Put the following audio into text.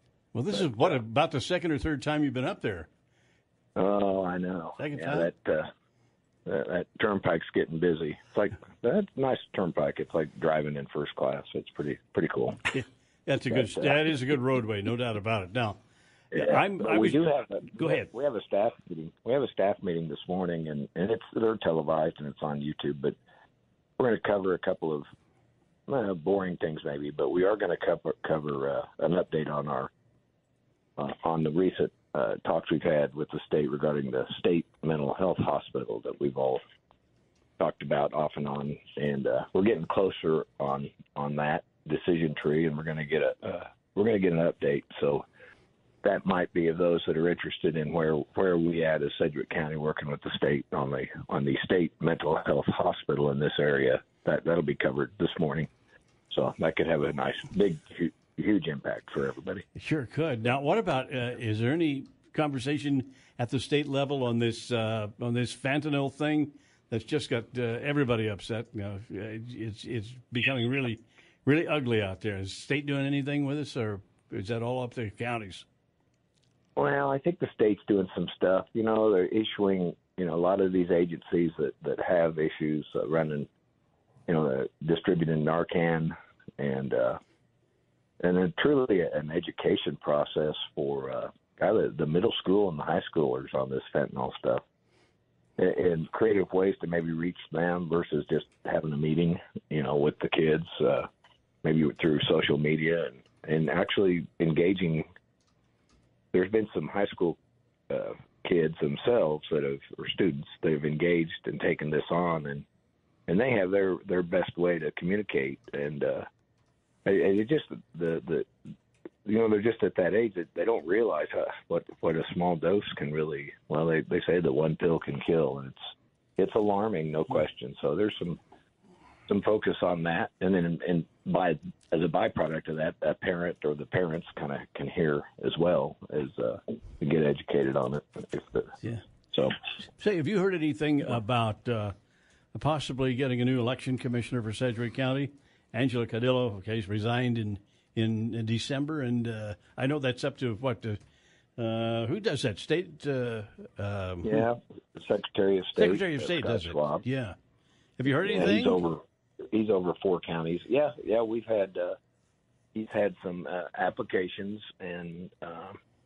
Well, this is what about the second or third time you've been up there. Oh, I know. Second yeah, time? that, uh, that that turnpike's getting busy. It's like that's a nice turnpike. It's like driving in first class. It's pretty pretty cool. That's a good. Uh, that is a good roadway, no doubt about it. Now, Yeah, I'm. but I we was, do have. A, Go ahead. We have a staff meeting. We have a staff meeting this morning, and and it's they're televised and it's on YouTube. But we're going to cover a couple of uh, boring things, maybe. But we are going to cover cover uh, an update on our uh, on the recent uh, talks we've had with the state regarding the state mental health hospital that we've all talked about off and on, and uh, we're getting closer on on that decision tree, and we're going to get a uh, we're going to get an update. So that might be of those that are interested in where where we at as Sedgwick County working with the state on the on the state mental health hospital in this area. That that'll be covered this morning. So that could have a nice big huge impact for everybody. Sure could. Now, what about? Uh, is there any conversation at the state level on this uh, on this fentanyl thing that's just got uh, everybody upset? You know, it's it's becoming really really ugly out there. Is the state doing anything with this, or is that all up to the counties? Well, I think the state's doing some stuff. You know, they're issuing, you know, a lot of these agencies that that have issues uh, running, you know, uh, distributing Narcan and uh, and then truly an education process for uh, of the middle school and the high schoolers on this fentanyl stuff, and, and creative ways to maybe reach them versus just having a meeting, you know, with the kids, uh, maybe through social media and and actually engaging. There's been some high school uh, kids themselves that have or students that have engaged and taken this on and and they have their their best way to communicate. And uh it, it just the the you know they're just at that age that they don't realize how, what what a small dose can really well they they say that one pill can kill and it's it's alarming no question. So there's some some focus on that. And then and by as a byproduct of that a parent or the parents kind of can hear as well as uh get educated on it. If the, yeah. so. Say have you heard anything about uh possibly getting a new election commissioner for Sedgwick County Angela Caudillo okay resigned in in, in December, and uh, I know that's up to what uh, uh, who does that? State? Uh, um, yeah, Secretary of State. Secretary of State Scott does Schwab. it. Yeah. Have you heard Yeah, anything? he's over. He's over four counties. Yeah, yeah. We've had. Uh, he's had some uh, applications, and um,